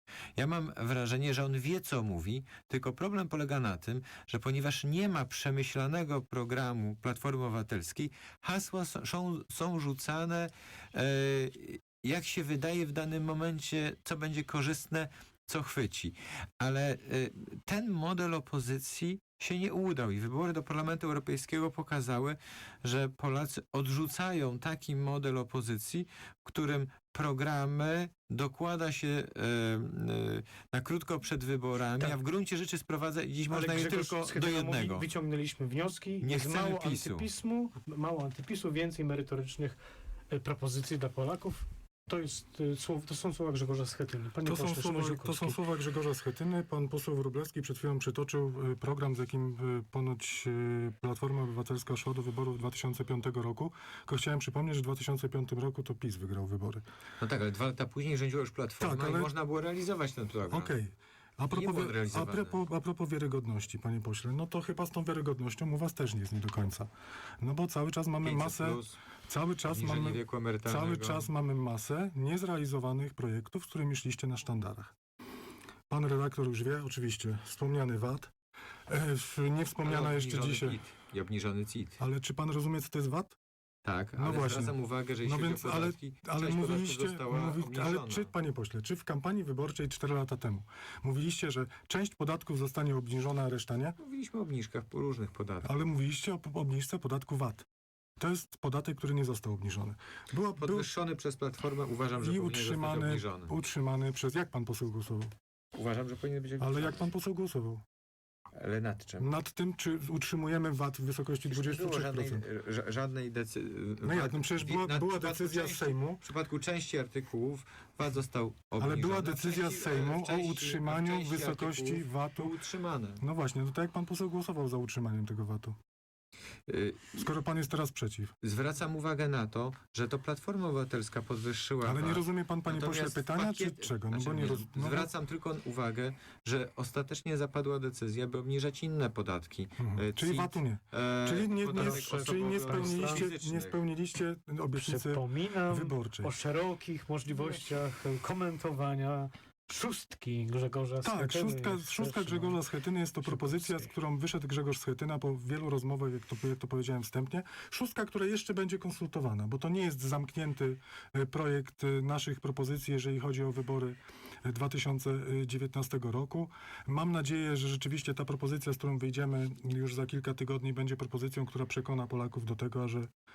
Ja mam wrażenie, że on wie, co mówi, tylko problem polega na tym, że ponieważ nie ma przemyślanego programu Platformy Obywatelskiej, hasła są, są rzucane, e, jak się wydaje w danym momencie, co będzie korzystne, co chwyci. Ale e, ten model opozycji się nie udał i wybory do Parlamentu Europejskiego pokazały, że Polacy odrzucają taki model opozycji, w którym programy dokłada się e, e, na krótko przed wyborami, Tak. a w gruncie rzeczy sprowadza dziś Ale można je tylko do mówi, jednego. Wyciągnęliśmy wnioski. Nie jest mało PiSu. antypismu, mało antypisu, więcej merytorycznych e, propozycji dla Polaków. To, jest, słow, to są słowa Grzegorza Schetyny. Panie To są, słowa, to są słowa Grzegorza Schetyny. Pan poseł Wróblewski przed chwilą przytoczył y, program, z jakim y, ponoć y, Platforma Obywatelska szła do wyborów 2005 roku. Tylko chciałem przypomnieć, że w 2005 roku to PiS wygrał wybory. No tak, ale dwa lata później rządziła już Platforma Tak, i ale- można było realizować ten program. Okej. A, Nie propos, a, propos, a propos wiarygodności, panie pośle, no to chyba z tą wiarygodnością u was też nie jest nie do końca. No bo cały czas mamy 500 masę, plus, cały czas mamy, wieku emerytalnego. cały czas mamy masę niezrealizowanych projektów, z którymi szliście na sztandarach. Pan redaktor już wie, oczywiście, wspomniany VAT, e, nie wspomniana jeszcze dzisiaj. CIT I obniżony CIT. Ale czy pan rozumie, co to jest VAT? Tak, No ale właśnie. zwracam uwagę, że jeśli No więc, ale, ale mówiliście, została mówi, ale czy, panie pośle, czy w kampanii wyborczej 4 lata temu mówiliście, że część podatków zostanie obniżona, a reszta nie? Mówiliśmy o obniżkach po różnych podatkach. Ale mówiliście o obniżce podatku VAT. To jest podatek, który nie został obniżony. Była, był Podwyższony przez Platformę uważam, że i powinien zostać utrzymany, obniżony. utrzymany przez... Jak pan poseł głosował? Uważam, że powinien być Ale obniżony. jak pan poseł głosował? Ale nad czym? Nad tym, czy utrzymujemy VAT w wysokości Przecież nie było 23%. żadnej, ża- żadnej decyzji. No jak, no przecież była, była decyzja Sejmu, W przypadku części artykułów VAT został ale obniżony. była a w decyzja z Sejmu o utrzymaniu wysokości VAT-u. Utrzymane. No właśnie, no to jak pan poseł głosował za utrzymaniem tego VAT-u? Y, Skoro pan jest teraz przeciw. Zwracam uwagę na to, że to Platforma Obywatelska podwyższyła Ale nie rozumie pan, panie pośle, Natomiast pytania, pakiet- czy czego? No znaczy bo nie roz... no bo- Zwracam tylko uwagę, że ostatecznie zapadła decyzja, by obniżać inne podatki. Mhm. e, Czyli VAT-u nie. e, Czyli nie, nie, czyli nie, spełniliście, nie spełniliście obietnicy Przypominam wyborczej. o szerokich możliwościach komentowania szóstki Grzegorza Tak, Schetyny. szóstka, Jest szóstka też, no. Grzegorza Schetyny jest to propozycja, z którą wyszedł Grzegorz Schetyna po wielu rozmowach, jak to, jak to powiedziałem wstępnie. Szóstka, która jeszcze będzie konsultowana, bo to nie jest zamknięty e, projekt e, naszych propozycji, jeżeli chodzi o wybory e, 2019 roku. Mam nadzieję, że rzeczywiście ta propozycja, z którą wyjdziemy już za kilka tygodni, będzie propozycją, która przekona Polaków do tego, że